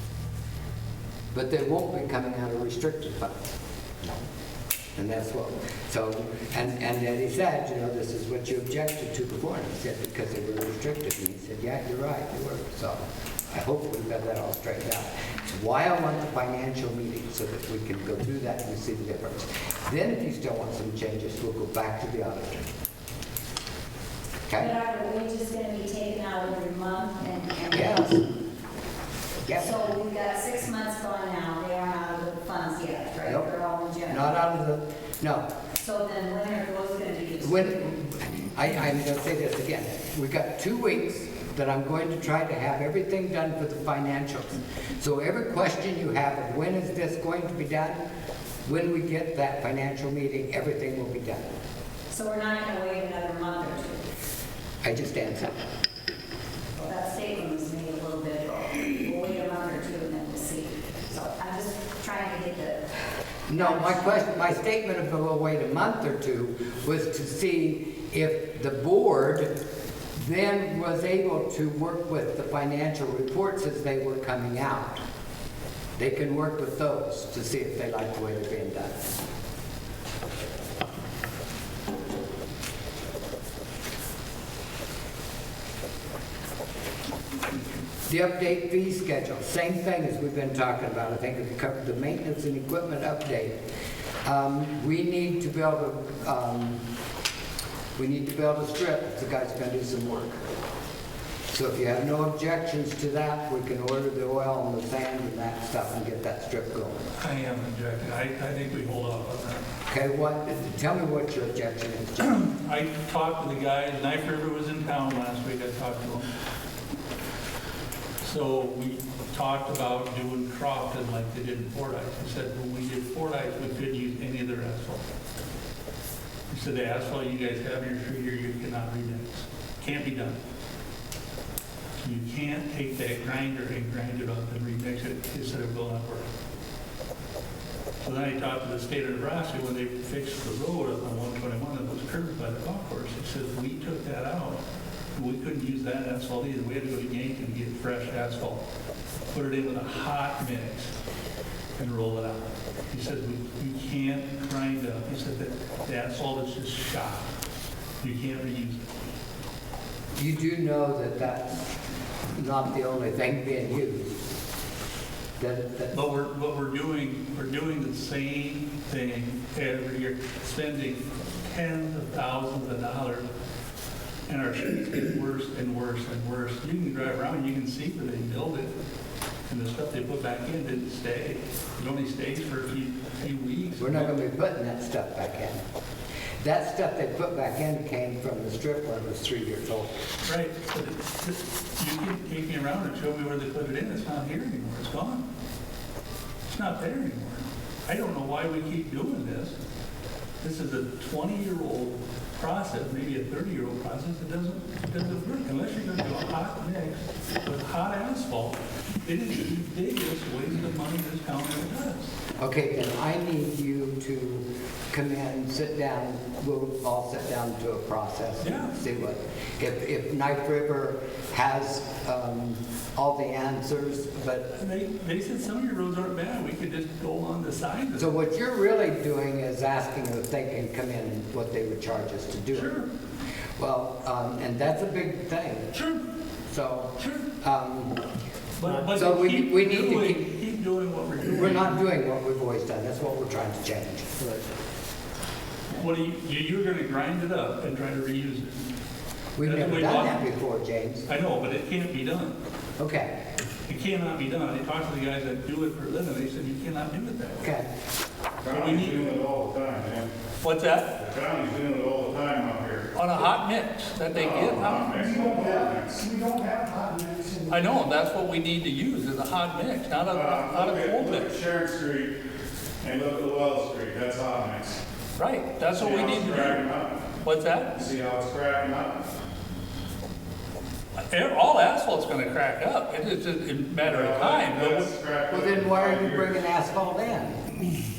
But they won't be coming out of restricted funds. No. And that's what, so, and, and then he said, you know, this is what you objected to before, and he said, because they were restricted, and he said, yeah, you're right, you were, so I hope we've got that all straightened out. It's Why I want the financial meeting, so that we can go through that and see the difference. Then if you still want some changes, we'll go back to the auditor. But Okay? are we just gonna be taken out every month and? and- Yes. Yes. So we've got six months gone now, they aren't out of the funds yet, right? Nope. They're all in general. Not out of the, no, So then when are those gonna be used? When, I, I'm gonna say this again, we've got two weeks that I'm going to try to have everything done for the financials. So every question you have of when is this going to be done, when we get that financial meeting, everything will be done. So we're not gonna wait another month or two. I just answered. Well, That statement was made a little bit, we'll wait a month or two and then we'll see. So I'm just trying to get the, No, my question, my statement of, we'll wait a month or two was to see if the board then was able to work with the financial reports as they were coming out. They can work with those to see if they like the way they're being done. The update fee schedule, same thing as we've been talking about, I think we covered the maintenance and equipment update. Um, we need to build a, um, we need to build a strip, if the guy's gonna do some work. So if you have no objections to that, we can order the oil and the sand and that stuff and get that strip going. I am objecting. I, I think we hold off on that. Okay, what, tell me what your objection is, Jim. I talked to the guy, Knife River was in town last week, I talked to him. So we talked about doing Crofton like they did in Fordyce. He said, when we did Fordyce, we couldn't use any of their asphalt. He said, the asphalt you guys have in your street here, you cannot remix. Can't be done. You can't take that grinder and grind it up and remix it. He said, it will not work. So then I talked to the state of Nebraska when they fixed the road up on 121 that was curved by the golf course. It says, we took that out. We couldn't use that asphalt either. We had to go to Yankton and get fresh asphalt, put it in with a hot mix and roll it out. He says, we, you can't grind up. He said that the asphalt is just shot. You can't reuse it. You do know that that's not the only thing being used. That, that, But we're, but we're doing, we're doing the same thing every year, spending tens of thousands of dollars, and our streets get worse and worse and worse. You can drive around, you can see where they build it, and the stuff they put back in didn't stay. It only stays for a few, few weeks. we're not gonna be putting that stuff back in. That stuff they put back in came from the strip when it was three years old. Right, but it's just, you can take me around and show me where they put it in, it's not here anymore, it's gone. It's not there anymore. I don't know why we keep doing this. This is a 20-year-old process, maybe a 30-year-old process, it doesn't, it doesn't work unless you're gonna do a hot mix with hot asphalt. It is the biggest waste of money this town ever does. Okay, then I need you to come in, sit down, we'll all sit down to a process Yeah. and see what, if, if Knife River has, um, all the answers, but And they, they said some of your roads aren't bad, we could just go on the side of So it. what you're really doing is asking if they can come in and what they would charge us to do. it. Sure. Well, um, and that's a big thing, Sure, so, sure. um, But, but So to we- keep we need to doing- keep- Keep doing what we're doing. we're not doing what we've always done, that's what we're trying to change. What do you, you- you're gonna grind it up and try to reuse it. We've That's never what we done want. that before, James. I know, but it can't be done. Okay, It cannot be done. I talked to the guys that do it for a living, they said, you cannot do it that way. okay, County's doing it all the time, man. What's that? The county's doing it all the time out here. On a hot mix that they get? Oh, huh? We man. don't have, we don't have hot mix in. I know, and that's what we need to use, is a hot mix, not a, Uh, not Look a at, cold look at mix. Sharon Street and look at Wells Street, that's hot mix. Right, that's what we need See how it's to cracking up? do. What's that? See how it's cracking up? Air- All asphalt's gonna crack up. It is just a matter of time. But That's cracked well up then why are five you years. bringing asphalt in?